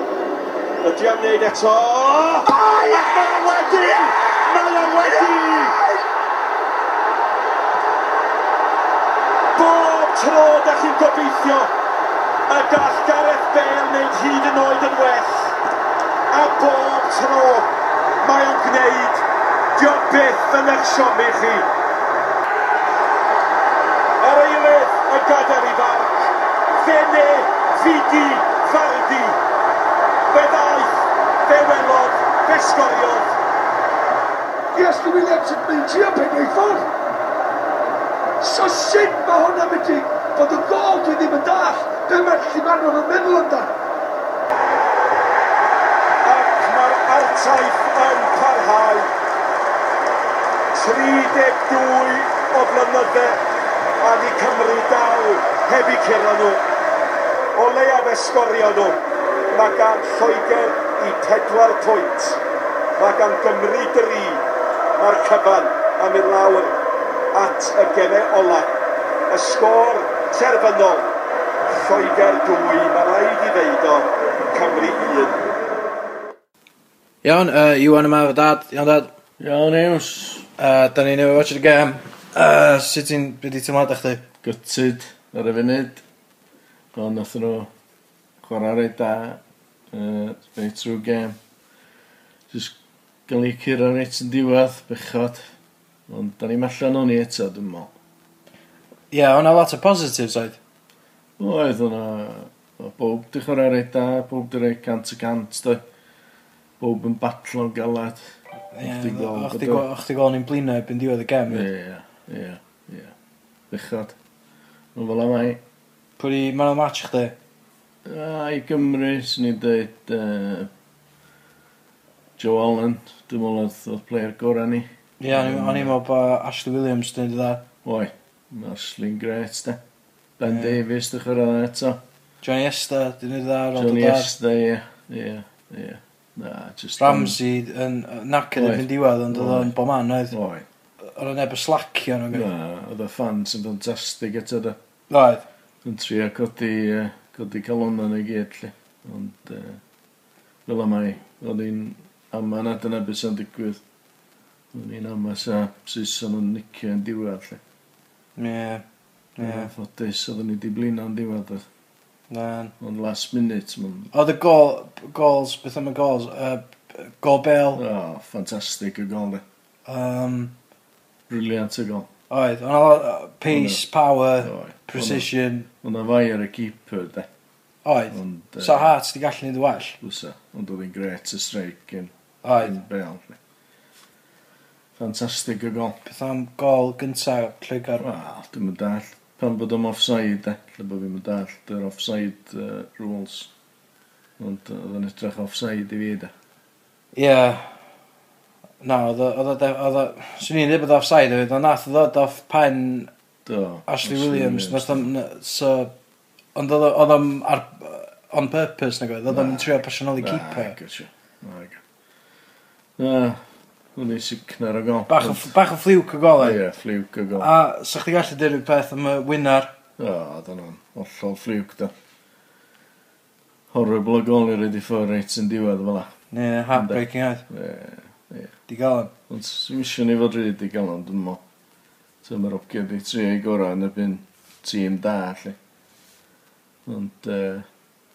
Ydy o'n neud eto? Ai, mae o wedi! Mae o wedi! Bob tro da chi'n gobeithio y gall Gareth Bale wneud hyd yn oed yn well. A bob tro mae o'n gwneud. Dio byth yn eich siomi chi. Yr eilydd y gadair i farc. Fene, fidi, fardi. Fe ddaeth, fe welodd, fe sgoriodd. Yes, dwi'n mynd i'n mynd i o pennaethol. So sut mae hwnna medru bod yn gol dwi ddim yn dall. Be mae'r llifanwr yn meddwl amdan? ac mae'r artaith yn parhau. 32 o flynydde a di Cymru dal heb eu curo nhw. O leia fe sgorio nhw. Mae gan Lloegr i pedwar pwynt. Mae gan Gymru dri. Mae'r cyfan am mynd lawr at y gemau ola. Y sgôr terfynol. Lloegr 2, mae rhaid i ddeud o Cymru 1. Iawn, uh, Iwan yma, fy dad, iawn dad. Iawn news. Uh, da ni newydd watch the game. Uh, sut ti'n, be di tymlad chdi? Gytid ar y funud. Ond nath nhw chwarae rei da. Uh, reit trwy gem. Jyst gael ei curo reit yn diwedd, bechod. Ond da ni'n allan o'n i eto, dwi'n mol. Ie, yeah, o'na lot o positives oedd. Oedd hwnna... o' Bob di chwarae reit da, bob di reit cant y cant, da. Bob yn batlo'n galad. Ie, O'ch di gweld o'ch di bod o- gweld- o'ch di gweld ni'n blino erbyn diwedd y gem. Ie, Yeah. ie, ie, ie. Bechod. Ond fel am ei. Pwy di man o match chdi? A i Gymru, swn i'n dweud uh, Joe Allen, dwi'n meddwl oedd oedd player gorau ni. Ie, yeah, Mm. o'n i'n meddwl bod Ashley Williams yn dweud dda. Oi, mae Slyn Gret, da. Ben Ie. Davies, dwi'n chwarae dda eto. Johnny Esta, dwi'n dweud dda, Ronald Johnny Dar. Esta, ie, ie, ie. Na, just... Ramsey yn nacyd Oedd. yn diwedd, ond oedd Oedd. o'n bo man oedd. Oi, Oedd o'n neb y slacio nhw. na, gyd. oedd y fans yn ffantastig eto, da. Oedd. Yn trio codi, uh, codi calonna nhw i gyd, lle. Ond, uh, fel am ei, oedd hi'n... A mae yna dyna beth sy'n digwydd. Oedd hi'n am sa Saeson yn nicio yn diwedd, lle. Ie. Ie. Yeah. Ffodus, oedden ni di blino yn diwedd oedd. Na. Ond last minute, mae'n... Oedd y gol, gols, beth am y gols? Yy, Gol Bale. Oh, ffantastig y gol, ne. Um, Briliant y gol. Oedd, ond oedd uh, pace, power, Oedd. precision, Ond a fai ar y keeper, de. oedd. Ond... So Hart di gallu neud y well. Wsa. Ond oedd hi'n gret y streic yn... Oedd. yn Bale, ne. Ffantastig y gol. Beth am gol gynta Lloegr. Wel, dim yn dall. Pan bod o'n offside, de. Lle bod fi'n dall. Dy'r offside uh, rules. Ond yy, oedd yn edrych offside i fi, de. Ie. Na, oedd o- oedd o de- oedd o... Swn i'n dweud bod offside oedd, ond nath o ddod off pen Do. Ashley Williams. Nath o'n... na- So... Ond oedd o- oedd o'n ar... On purpose, nag oedd? Oedd o'n Na. trio personoli Na, keeper. gysio. Na, gysio. Na, hwn i sicner o gol. Bach o, bach o fliwc o gol oedd. Ie, fliwc o gol. A sa chdi gallu dweud rhywbeth am y winner? O, dan o'n ollol fliwc da. Horrible o gol i rydw i ffwrdd reit yn diwedd fel la. Ie, heartbreaking oedd. Ie, Di gael yn. Ond swisio ni fod rydw i gael ond yn mo. So mae'r opgyd i tri ei gorau yn ebyn tîm da, lle. Ond, uh,